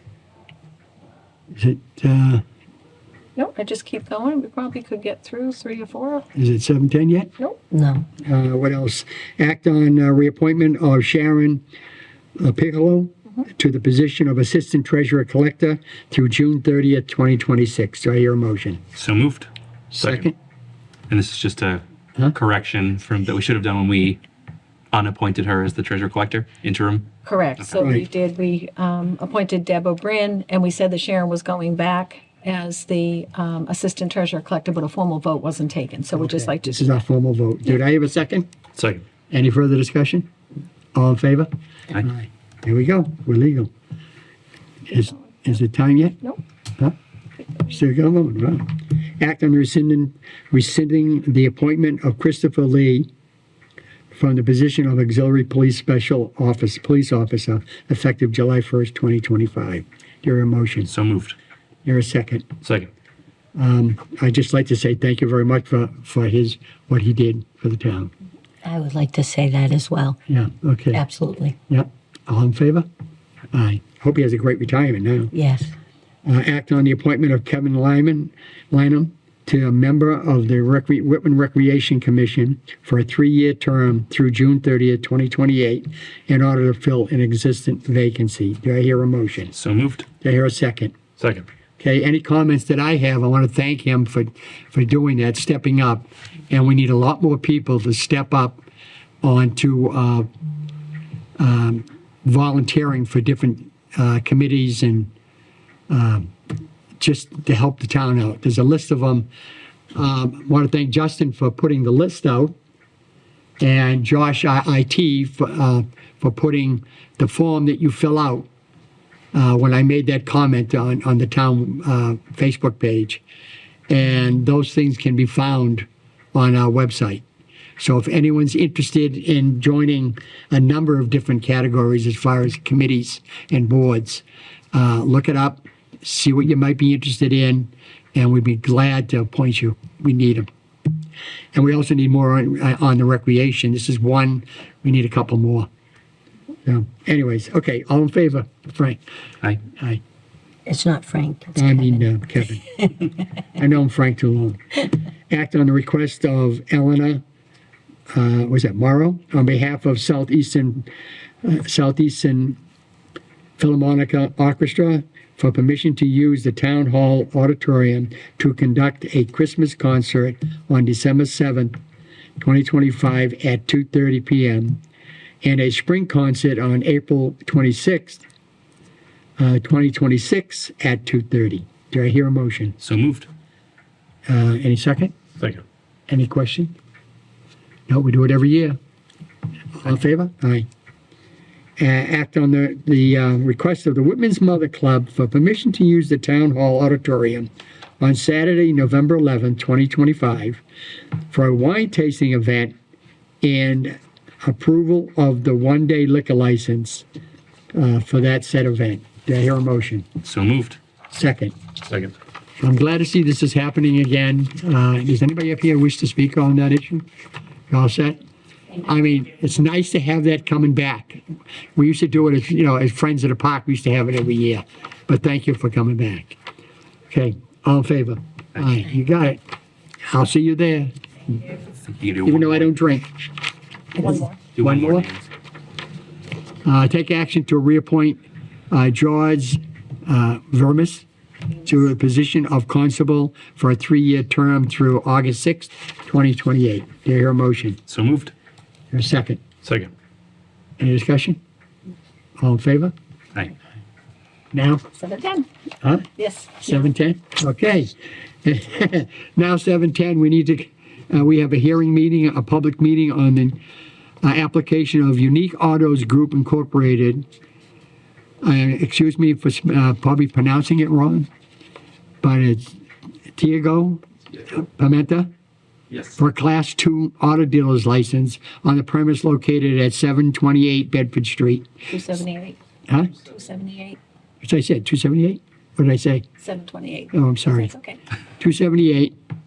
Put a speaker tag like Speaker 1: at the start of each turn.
Speaker 1: Is it, uh,
Speaker 2: No, I just keep going. We probably could get through three or four.
Speaker 1: is it 7:10 yet?
Speaker 2: Nope.
Speaker 3: No.
Speaker 1: Uh, what else? Act on uh, reappointment of Sharon uh, Piccolo to the position of Assistant Treasurer Collector through June 30th, 2026. Do I hear a motion?
Speaker 4: So moved.
Speaker 1: Second.
Speaker 4: And this is just a
Speaker 1: Huh?
Speaker 4: correction from that we should have done when we unappointed her as the treasurer collector interim.
Speaker 2: Correct. So we
Speaker 1: Right.
Speaker 2: did, we um, appointed Deb O'Brien, and we said that Sharon was going back as the um, Assistant Treasurer Collector, but a formal vote wasn't taken. So we'd just like
Speaker 1: This
Speaker 2: to,
Speaker 1: is our formal vote. Did I have a second?
Speaker 4: Second.
Speaker 1: Any further discussion? All in favor?
Speaker 4: Aye.
Speaker 1: Here we go. We're legal. Is, is it time yet?
Speaker 2: nope.
Speaker 1: Huh? Still got a moment, wow. Act on rescinding, rescinding the appointment of Christopher Lee from the position of auxiliary police special office, police officer, effective July 1st, 2025. There are motions.
Speaker 4: So moved.
Speaker 1: There a second.
Speaker 4: Second.
Speaker 1: I'd just like to say thank you very much for, for his, what he did for the town.
Speaker 3: I would like to say that as well.
Speaker 1: Yeah, okay.
Speaker 3: Absolutely.
Speaker 1: Yeah. All in favor? Aye. Hope he has a great retirement now.
Speaker 3: Yes.
Speaker 1: uh, act on the appointment of Kevin Lyman, Lynham to a member of the Recre- Whitman Recreation Commission for a three-year term through June 30th, 2028, in order to fill an existent vacancy. Do I hear a motion?
Speaker 4: So moved.
Speaker 1: Do I hear a second?
Speaker 4: Second.
Speaker 1: Okay, any comments that I have, I want to thank him for, for doing that, stepping up. And we need a lot more people to step up onto uh, um, volunteering for different uh, committees and um, just to help the town out. There's a list of them. Um, Want to thank Justin for putting the list out and Josh I- IT for, uh, for putting the form that you fill out uh, when I made that comment on, on the town uh, Facebook page. And those things can be found on our website. So if anyone's interested in joining a number of different categories as far as committees and boards, uh, look it up, see what you might be interested in, and we'd be glad to appoint you. We need them. And we also need more on, uh, on the recreation. This is one, we need a couple more. So anyways, okay, all in favor, Frank?
Speaker 4: Aye.
Speaker 1: Aye.
Speaker 3: It's not Frank. It's
Speaker 1: I
Speaker 3: Kevin.
Speaker 1: mean, uh, Kevin. I know I'm Frank too long. Act on the request of Elena, uh, was that Morrow? On behalf of Southeastern, uh, Southeastern Philharmonic Orchestra for permission to use the Town Hall Auditorium to conduct a Christmas concert on December 7th, 2025 at 2:30 PM and a spring concert on April 26th uh, 2026 at 2:30. Do I hear a motion?
Speaker 4: So moved.
Speaker 1: Uh, Any second?
Speaker 4: Second.
Speaker 1: Any question? No, we do it every year. All in favor? Aye. Uh, Act on the, the uh, request of the Whitman's Mother Club for permission to use the Town Hall Auditorium on Saturday, November 11, 2025, for a wine tasting event and approval of the one-day liquor license uh, for that said event. Do I hear a motion?
Speaker 4: So moved.
Speaker 1: Second.
Speaker 4: Second.
Speaker 1: I'm glad to see this is happening again. Uh, Does anybody up here wish to speak on that issue? You All set? I mean, it's nice to have that coming back. We used to do it, as you know, as Friends of the Park, we used to have it every year. But thank you for coming back. Okay, all in favor? Aye, you got it. I'll see you there,
Speaker 4: You do
Speaker 1: even
Speaker 4: one
Speaker 1: though I
Speaker 4: more.
Speaker 1: don't drink.
Speaker 2: One more.
Speaker 4: Do one
Speaker 1: One
Speaker 4: more.
Speaker 1: more? Uh, Take action to reappoint uh, George uh, Vermis to a position of constable for a three-year term through August 6th, 2028. Do I hear a motion? Is
Speaker 4: So moved.
Speaker 1: there a second?
Speaker 4: Second.
Speaker 1: Any discussion? All in favor?
Speaker 4: Aye.
Speaker 1: Now?
Speaker 2: Seven, ten.
Speaker 1: Huh?
Speaker 2: Yes.
Speaker 1: Seven ten, okay. Now seven ten, we need to, uh, we have a hearing meeting, a public meeting on the uh, application of Unique Autos Group Incorporated. Uh, excuse me for uh, probably pronouncing it wrong, but it's Tiago Pimenta
Speaker 4: Yes.
Speaker 1: for a Class Two Auto Dealer's License on the premise located at seven twenty-eight Bedford Street.
Speaker 2: Two seventy-eight,
Speaker 1: Huh?
Speaker 2: two seventy-eight,
Speaker 1: Which I said, two seventy-eight? What did I say?
Speaker 2: seven twenty-eight.
Speaker 1: Oh, I'm sorry.
Speaker 2: That's okay.
Speaker 1: 278